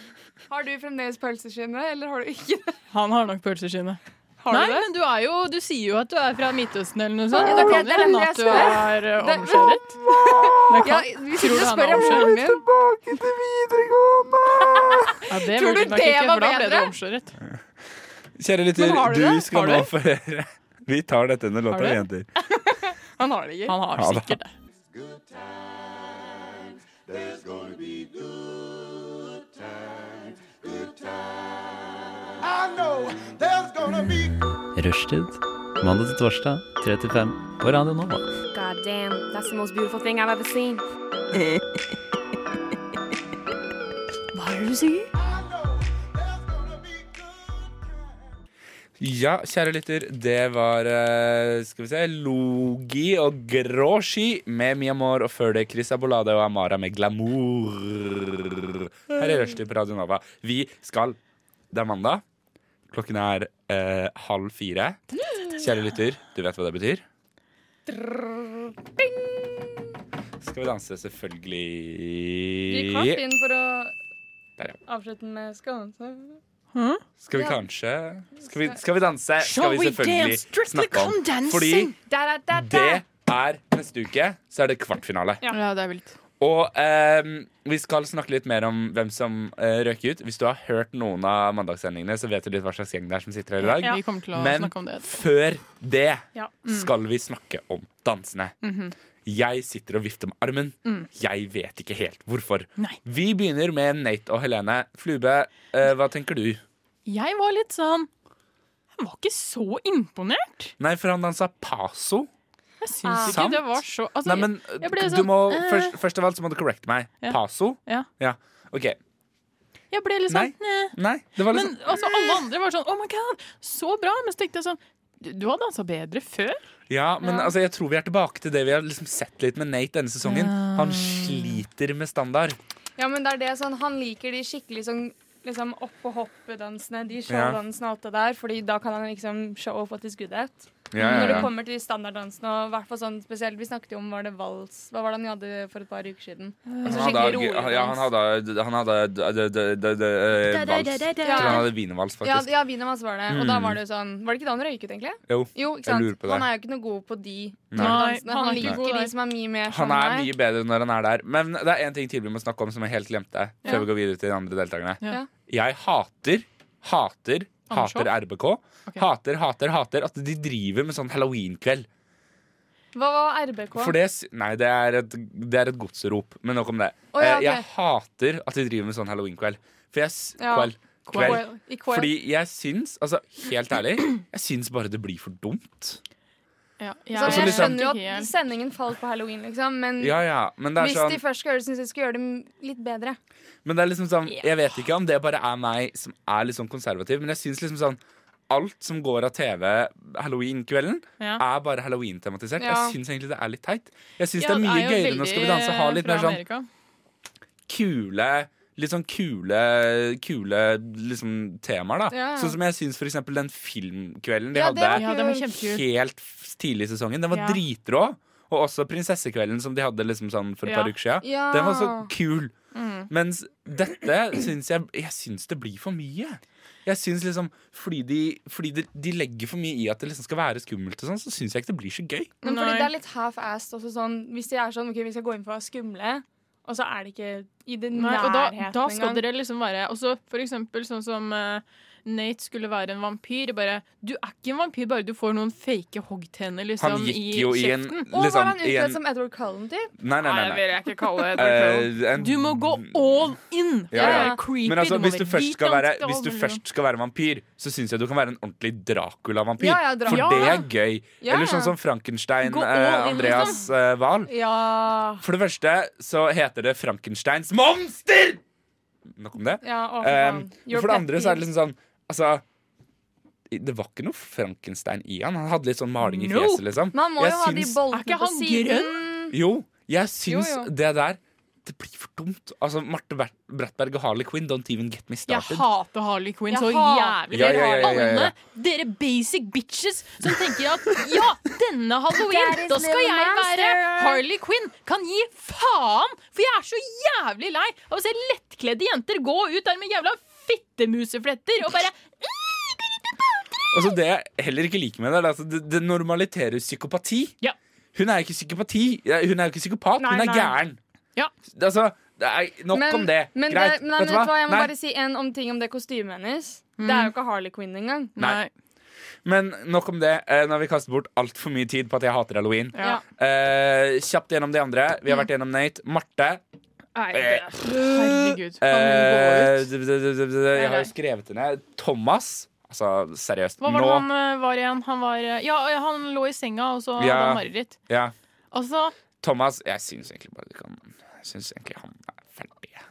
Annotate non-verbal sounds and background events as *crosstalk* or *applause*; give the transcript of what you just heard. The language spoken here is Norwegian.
Har du fremdeles pølseskinne, eller har du ikke det? Han har nok pølseskinne. Har Nei, du det? men du er jo Du sier jo at du er fra Midtøsten eller noe sånt. Ja, det det er kan det jo hende jeg at du spør. er eh, Det- omskjæret. Det Ja, kan. vi sitter og han spør er om moren min. Ja, det Tror burde du nok det ikke, var for da ble bedre? du omskjæret. Kjære lytter, Men har du du, det? skal Har du nå det? få høre *laughs* Vi tar dette under låta Har du jenter Han har det ikke. Han har Ja, da. sikkert det. Rushtid. Mandag til torsdag, 3 til 5 på Radio Nova. Oh, God damn, that's the most beautiful thing I've ever seen. Ja, kjære lytter, det var eh, skal vi se, Logi og Gråski med Mi Amor, og før det Chris Abolade og Amara med Glamour. Her er Rushdie på Radio Nova. Vi skal Det er mandag. Klokken er eh, halv fire. Kjære lytter, du vet hva det betyr? Skal vi danse, Gikk hardt selvfølgelig. inn for å Der, ja. avslutte den med skånelse. Skal vi kanskje Skal vi, skal vi danse? Skal vi selvfølgelig snakke om. Fordi Da, da, da, da. Det er neste uke, så er det kvartfinale. Ja, det er vilt. Og ehm, vi skal snakke litt mer om hvem som eh, røker ut. Hvis du har hørt noen av mandagssendingene, så vet du litt hva slags gjeng det er som sitter her i dag. Ja. Vi kommer til å Men snakke om det. før det Ja. Mm. Mhm. skal vi snakke om dansene. Jeg sitter og vifter med armen. Jeg vet ikke helt hvorfor. Mm. Nei. Vi begynner med Nate og Helene. Flube, eh, hva tenker du? Jeg var litt sånn Jeg var ikke så imponert. Nei, for han dansa paso. Jeg syns ikke Ah. Sant. det var så altså, Nei, men jeg ble du sånn, må, eh. først, først av alt så må du correcte meg. Ja. Paso? Ja. ja. OK. Jeg ble litt sånn eh. Nei, det var Men liksom altså, alle andre var sånn Oh my god, så bra! Men så tenkte jeg sånn Du, du har dansa bedre før. Ja, men altså, jeg tror vi er tilbake til det vi har liksom sett litt med Nate denne sesongen. Han sliter med standard. Ja, men det er det sånn, han liker de skikkelig sånn liksom opp- og hoppe-dansene, de showdansene og alt det der, fordi da kan han liksom show off what he's good at. Ja, ja, Når det ja. kommer til standarddansen og i hvert fall sånn spesielt Vi snakket jo om var det vals Hva var det han hadde for et par uker siden? Eh, Han Så hadde, skikkelig rolig ja, han dans. hadde, han hadde d- d- d- d- eh, vals. Jeg Ja. tror han hadde wienervals, Ja, faktisk. Mm. ja wienervals var det. Og da var det jo sånn Var det ikke da han røyket, egentlig? Jo. Jo, ikke Jeg sant? lurer på det. Han er jo ikke noe god på de Nei. dansene. Nei, Han, han er ikke liker god de der. som er mye mer Han sånn er meg. mye bedre når han er der. Men det er én ting til vi må snakke om som jeg helt glemte. Før Ja. vi går videre til de andre deltakerne Ja. Jeg hater, hater, Andersson? hater RBK. Hater, hater, hater at de driver med sånn halloweenkveld. Hva var RBK? For det, s- nei, det er et, det er et godsrop. Men nok om det. Å, ja, Eh, Jeg ok. hater at de driver med sånn halloweenkveld. For jeg s- Ja. kveld, kveld. Coil- I coil. Fordi jeg syns, altså helt ærlig, jeg syns bare det blir for dumt. Ja, Så Altså, jeg liksom- skjønner jo at helt- sendingen falt på halloween, liksom. Men Ja, ja, men det er hvis sånn de først skal gjøre det, syns jeg de skal gjøre det litt bedre. Men det er liksom sånn, jeg vet ikke om det bare er meg som er litt sånn konservativ, men jeg syns liksom sånn Alt som går av TV halloween-kvelden, Ja. er bare halloween-tematisert. Ja. Jeg syns egentlig det er litt teit. Jeg syns Ja, det er mye jo gøyere når Skal vi veldig danse ha litt fra mer sånn Amerika. kule Litt sånn kule, kule liksom, temaer, da. Ja, ja. Sånn som jeg syns for eksempel den filmkvelden de Ja, det hadde Ja, den var kjempekul. helt f- tidlig i sesongen, den var Ja. dritrå. Og også prinsessekvelden som de hadde liksom sånn for et Ja. Mm. par uker siden. Ja. Den var så kul. Mens dette syns jeg Jeg syns det blir for mye. Jeg syns liksom Fordi de, fordi de, de legger for mye i at det liksom skal være skummelt, og sånn, så syns jeg ikke det blir så gøy. Men fordi Nei. det er litt half-assed også sånn Hvis de er sånn OK, vi skal gå inn for å være skumle, og så er det ikke i den Nei, og da, nærheten da skal engang. dere liksom være Og så for eksempel sånn som eh, Nate skulle være en vampyr. Bare, du er ikke en vampyr, bare du får noen fake hoggtenner liksom, Han gikk i jo i en, kjeften. Og var liksom, han i utkledd en som Edward Cullen, typ? Nei, nei, nei. det nei. vil jeg ikke kalle det. Edward Cullen. Eh, en- Du må gå all in! Ja, Det er ja. creepy, Men altså, må hvis du, være først hvit skal være, ansikt og hvis du alt liksom- mulig. først skal være vampyr, så syns jeg du kan være en ordentlig Dracula-vampyr. Ja, ja, Dracula. For det er gøy. Ja, Eller ja. sånn som Frankenstein, Gå all eh, in, Andreas liksom. eh, Wahl. Ja. For det første så heter det Frankensteins monster! Nok om det. ja å, Um, faen. Your for det pet andre så er det peeve. liksom sånn Altså, det var ikke noe Frankenstein i han. Han hadde litt sånn maling i Nope. fjeset, liksom. Man må Jeg jo ha de syns- Er ikke boltene på han siden. Jo, jeg syns Jo, jo. det der Det blir for dumt. Altså, Marte Ber- Brattberg og Harley Quinn, don't even get me started. Jeg hater Harley Quinn Jeg så hater jævlig. Ja, ja, ja, ja, ja, ja. Alle dere basic bitches som tenker at ja, denne halloween, Daddy's da skal little jeg være monster. Harley Quinn. Kan gi faen! For jeg er så jævlig lei av å se lettkledde jenter gå ut der med jævla fittemusefletter og bare Og så Altså, Det jeg heller ikke liker med det, er at det, det normaliterer psykopati. Ja. Hun er jo ikke psykopati. Hun er jo ikke psykopat, Nei, hun er nei. gæren. Ja. Altså, nei, nok om det. Men Greit. Det, nei, Vet du hva? Jeg må Nei. bare si en om ting om det kostymet hennes. Det er jo ikke Harley Quinn engang. Nei. Men nok om det. eh, Nå har vi kastet bort altfor mye tid på at jeg hater halloween. Ja. Mm. Eh, kjapt gjennom de andre. Vi har vært gjennom Nate. Marte. Herregud. eh, d- d- d- d- d- jeg har jo skrevet det ned. Thomas. Altså, seriøst. Hva var det Nå. han eh, var igjen? Han var eh, Ja, han lå i senga, og så hadde Ja. han mareritt. Ja. Altså, Thomas. Jeg syns egentlig bare det kan Jeg syns egentlig han er ferdig.